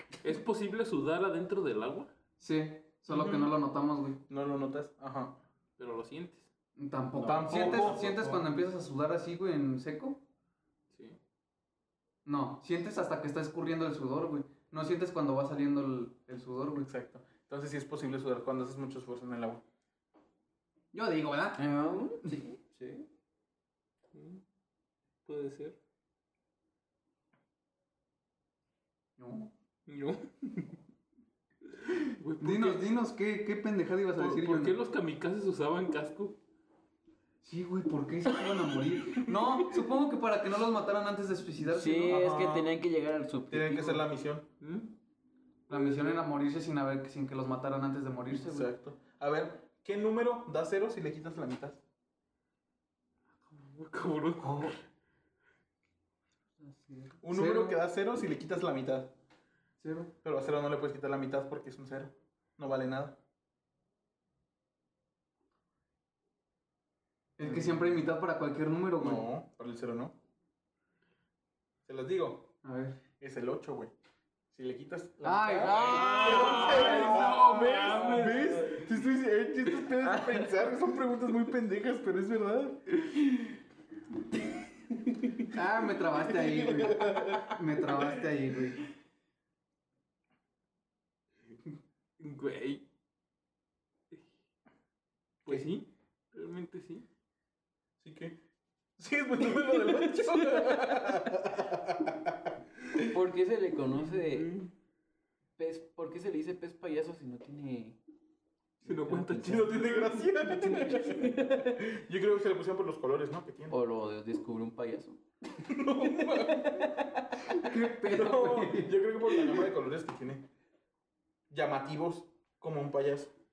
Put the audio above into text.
¿Es posible sudar adentro del agua? Sí, solo que no lo notamos, güey. No lo notas. Ajá. Pero lo sientes. Tampoco. Tampoco. ¿Sientes, Tampoco. sientes cuando empiezas a sudar así, güey, en seco? Sí. No, sientes hasta que está escurriendo el sudor, güey. No sientes cuando va saliendo el, el sudor, güey. Exacto. Entonces sí es posible sudar cuando haces mucho esfuerzo en el agua. Yo digo, ¿verdad? sí, sí. Mm. Puede ser. No. No. Güey, ¿por Dinos, qué- dinos, ¿qué, qué pendejada ibas a ¿Por, decir, por qué Johnny? los kamikazes usaban casco? Sí, güey, ¿por qué se iban a morir? No, supongo que para que no los mataran antes de suicidarse. Sí, ¿no? es que Ajá. tenían que llegar al subtítulo. Tienen que ser la misión. ¿Mm? La misión era morirse sin, haber, sin que los mataran antes de morirse, güey. Exacto. A ver, ¿qué número da cero si le quitas la mitad? Muy cabrón. Un Ah, Cero. número que da cero si le quitas la mitad. Cero. Pero a cero no le puedes quitar la mitad porque es un cero. No vale nada. Es que siempre hay mitad para cualquier número, güey. No, para el cero no. Se las digo. A ver. Es el 8, güey. Si le quitas. Ay, ay, no, mames. ¿Ves? Te estoy diciendo, eh, estos pedos de pensar son preguntas muy pendejas, pero es verdad. Ah, me trabaste ahí, güey. Me trabaste ahí, güey. Güey. Pues sí, realmente sí. Así que. Sí, es buen número del 8. ¿Por qué se le conoce pez? ¿Por qué se le dice pez payaso si no tiene. Si no pues cuenta Sí, no chido. tiene gracia. Yo creo que se le pusieron por los colores, ¿no? Que tiene. O lo descubre un payaso. ¿Qué pedo, No, güey? yo creo que por la gama de colores que tiene. Llamativos, como un payaso.